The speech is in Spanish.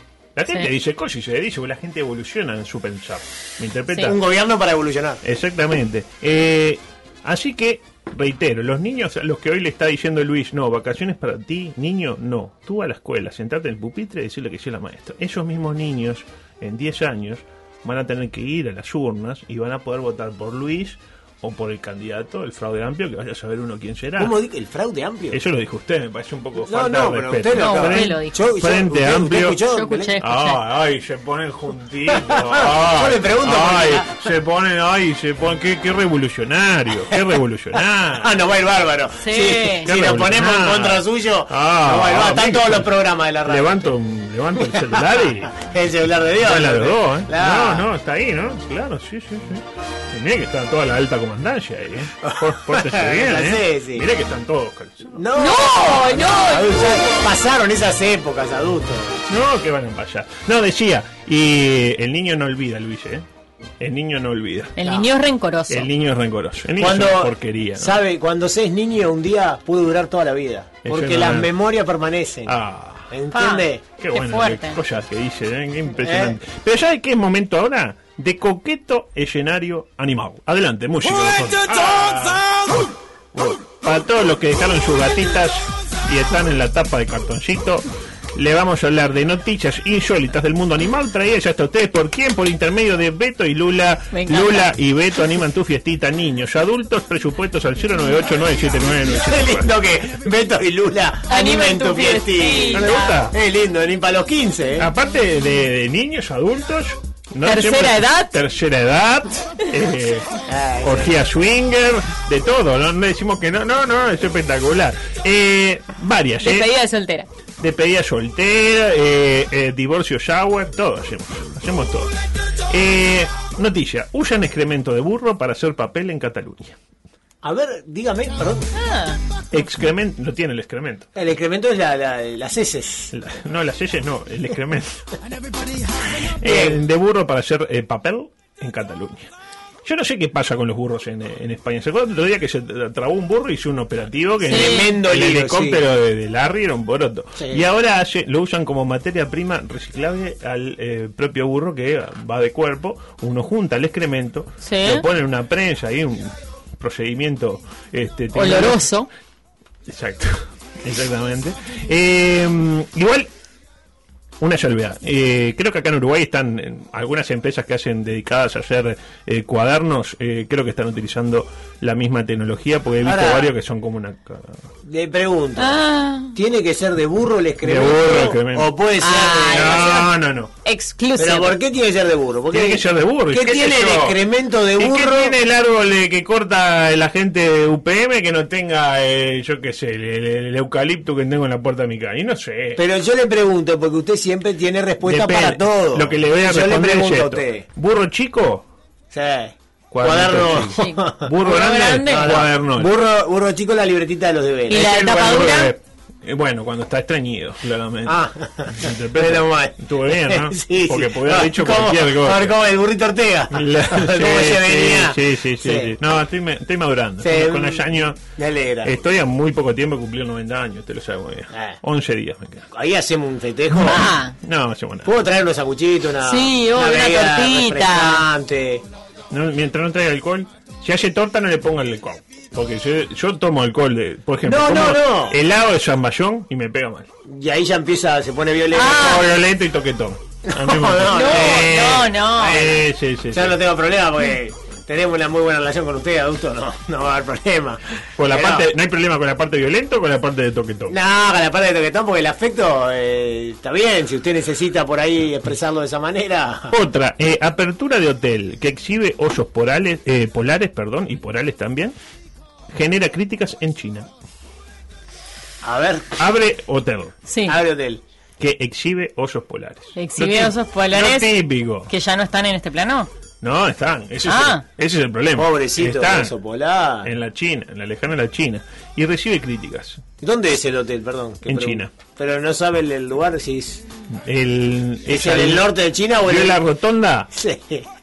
La gente Sí. dice cosas y se dice, porque la gente evoluciona en su pensar. ¿Me interpreta? Sí. Un gobierno para evolucionar. Exactamente. Eh, así que Reitero, los niños a los que hoy le está diciendo Luis, no, vacaciones para ti, niño, no. Tú a la escuela, sentarte en el pupitre y decirle que sea la maestra. Esos mismos niños, en 10 años, van a tener que ir a las urnas y van a poder votar por Luis o por el candidato, el fraude amplio, que vaya a saber uno quién será. ¿Cómo digo? ¿El fraude amplio? eso lo dijo usted, me parece un poco no, falta no, de pero respeto. usted lo No, acaba- usted lo dijo. Yo- yo- Frente usted- usted Amplio. escuchó, Yo escuché. Belén? Ah, Ay, ay, se ponen juntitos. Yo ay, le pregunto Ay, por se ponen, ay, se ponen. Qué, qué revolucionario, qué revolucionario. Ah, no va a ir bárbaro. Sí, Sí. Qué Si nos revolucionario. ponemos en contra suyo, Ah, no va a ir ah, bárbaro. Están México. todos los programas de la radio. Levanto, un- levanto el celular y. El celular de Dios. Está la de dos, ¿eh? Claro. No, no, está ahí, ¿no? Claro, sí, sí, sí. Y Mirá que está toda la alta comandancia ahí, ¿eh? Por- Pórtese bien, ¿eh? Sí, sí. Mirá que están todos calzados. No, No, no. Adultos, ya Pasaron esas épocas, adultos. No, que van a pasar. No, decía, y el niño no olvida, Luis, ¿eh? El niño no olvida. El niño es rencoroso. El niño es rencoroso. El niño Cuando, es una porquería. ¿no? sabe, cuando se es niño un día puede durar toda la vida. Eso Porque no las es. memorias permanecen. Ah, Eh, ¿Entiende? Pa. qué Qué bueno, fuerte. qué cosas que dice, ¿eh? qué impresionante. Pero ¿sabe qué es momento ahora? De coqueto escenario animado. Adelante, música. por favor. Ah. Bueno, para todos los que dejaron sus gatitas y están en la tapa de cartoncito, le vamos a hablar de noticias insólitas del mundo animal traídas hasta ustedes por quién, por intermedio de Beto y Lula. Me encanta. Lula y Beto animan tu fiestita, niños, adultos, presupuestos al 098 Qué lindo que Beto y Lula animen tu ¿No fiestita. le gusta? Es lindo, ni para los 15. ¿eh? Ah. Aparte de, de niños, adultos. no Tercera edad. Tercera edad. eh, Ay, orgía swinger. De todo. No No decimos que no. No, no, es espectacular. Eh, varias. eh. Despedida de soltera. Despedida soltera. eh, eh, divorcio shower. Todo hacemos. Hacemos todo. Eh, noticia. Usan excremento de burro para hacer papel en Cataluña. A ver, dígame, perdón. Ah, Excremento. No tiene el excremento. El excremento es la, la- las heces. La- no, las heces no. El excremento. Eh, de burro para hacer eh, papel en Cataluña. Yo no sé qué pasa con los burros en, eh, en España. ¿Se acuerdan el otro día que se tra- trabó un burro y hizo un operativo que Tremendo el lío, helicóptero de, de Larry era un poroto? Sí. Y ahora hace- lo usan como materia prima reciclable al eh, propio burro que va de cuerpo. Uno junta el excremento, Sí. lo pone en una prensa y un procedimiento este, oloroso. Exacto, exactamente. Eh, igual, una salvedad. Eh, creo que acá en Uruguay están eh, algunas empresas que hacen dedicadas a hacer eh, cuadernos. eh, creo que están utilizando la misma tecnología porque he visto Ahora- varios que son como una. ca- Le pregunto. Ah, ¿Tiene que ser de burro el excremento? burro el excremento. ¿O puede ser de- No, no, no. exclusivo. ¿Pero por qué tiene que ser de burro? Porque Tiene que ser de burro. ¿Qué, sé tiene el yo? excremento de ¿Y burro? ¿Qué tiene el árbol eh, que corta la gente de UPM que no tenga, eh, yo qué sé, el, el- el eucalipto que tengo en la puerta de mi casa? Y no sé. Pero yo le pregunto, porque usted siempre tiene respuesta Depende. para todo. Lo que le voy a Yo le responder pregunto es a esto. usted. ¿Burro chico? Sí. Cuaderno Cuaderno. chico. ¿Burro Burro grande? grande. No, no. Cuaderno. Burro, burro chico la libretita de los Y deberes. la- Es el tapadura? cuaderno de- eh, Bueno, cuando está estreñido, claramente. Ah, ¿Se interpreta? menos mal. Estuvo bien, ¿no? sí, Porque sí. podría haber dicho ¿Cómo- cualquier cosa. a ver, ¿cómo el burrito Ortega? La- ¿Cómo sí, se sí, venía? Sí, sí, sí, sí. No, estoy, me- estoy madurando. Sí, Con un- los años. Me alegra. Estoy a muy poco tiempo de cumplir 90 años, te lo sabes muy bien. Ah. 11 días me quedan. Ahí hacemos un festejo. Ah, No, no sé, bueno. ¿Puedo traer unos sacuchitos? Una, Sí, obvio, una bebida tortita. refrescante? No, mientras no traiga alcohol, si hace torta no le ponga el alcohol. Porque yo, yo tomo alcohol, de, por ejemplo, No, no, como no. helado de zamballón y me pega mal. Y ahí ya empieza, se pone violento. Todo violento y toquetón. A mí me No, gusta. no, Ah. no, no. Eh, sí, sí, sí. Yo no tengo problema porque tenemos una muy buena relación con usted, adulto, no, no va a haber problema. Con Pues la Pero- parte, no hay problema con la parte violento o con la parte de toquetón. No, con la parte de toquetón, porque el afecto eh, está bien, si usted necesita por ahí expresarlo de esa manera. Otra, eh, apertura de hotel que exhibe osos porales, eh, polares perdón, y porales también, genera críticas en China. A ver, Abre hotel sí. abre hotel. que exhibe osos polares. Exhibe Lo tí- osos polares. Lo típico. Que ya no están en este plano. No, están. Ese, Ah. es, el, ese es el problema. Pobrecito, están oso polar. en la China, en la lejana la China. Y recibe críticas. ¿Dónde es el hotel, perdón? que En pregunto. China. Pero no sabe el, el lugar si es, El, es en el norte de China o en ¿Vio el... este? la rotonda? Sí.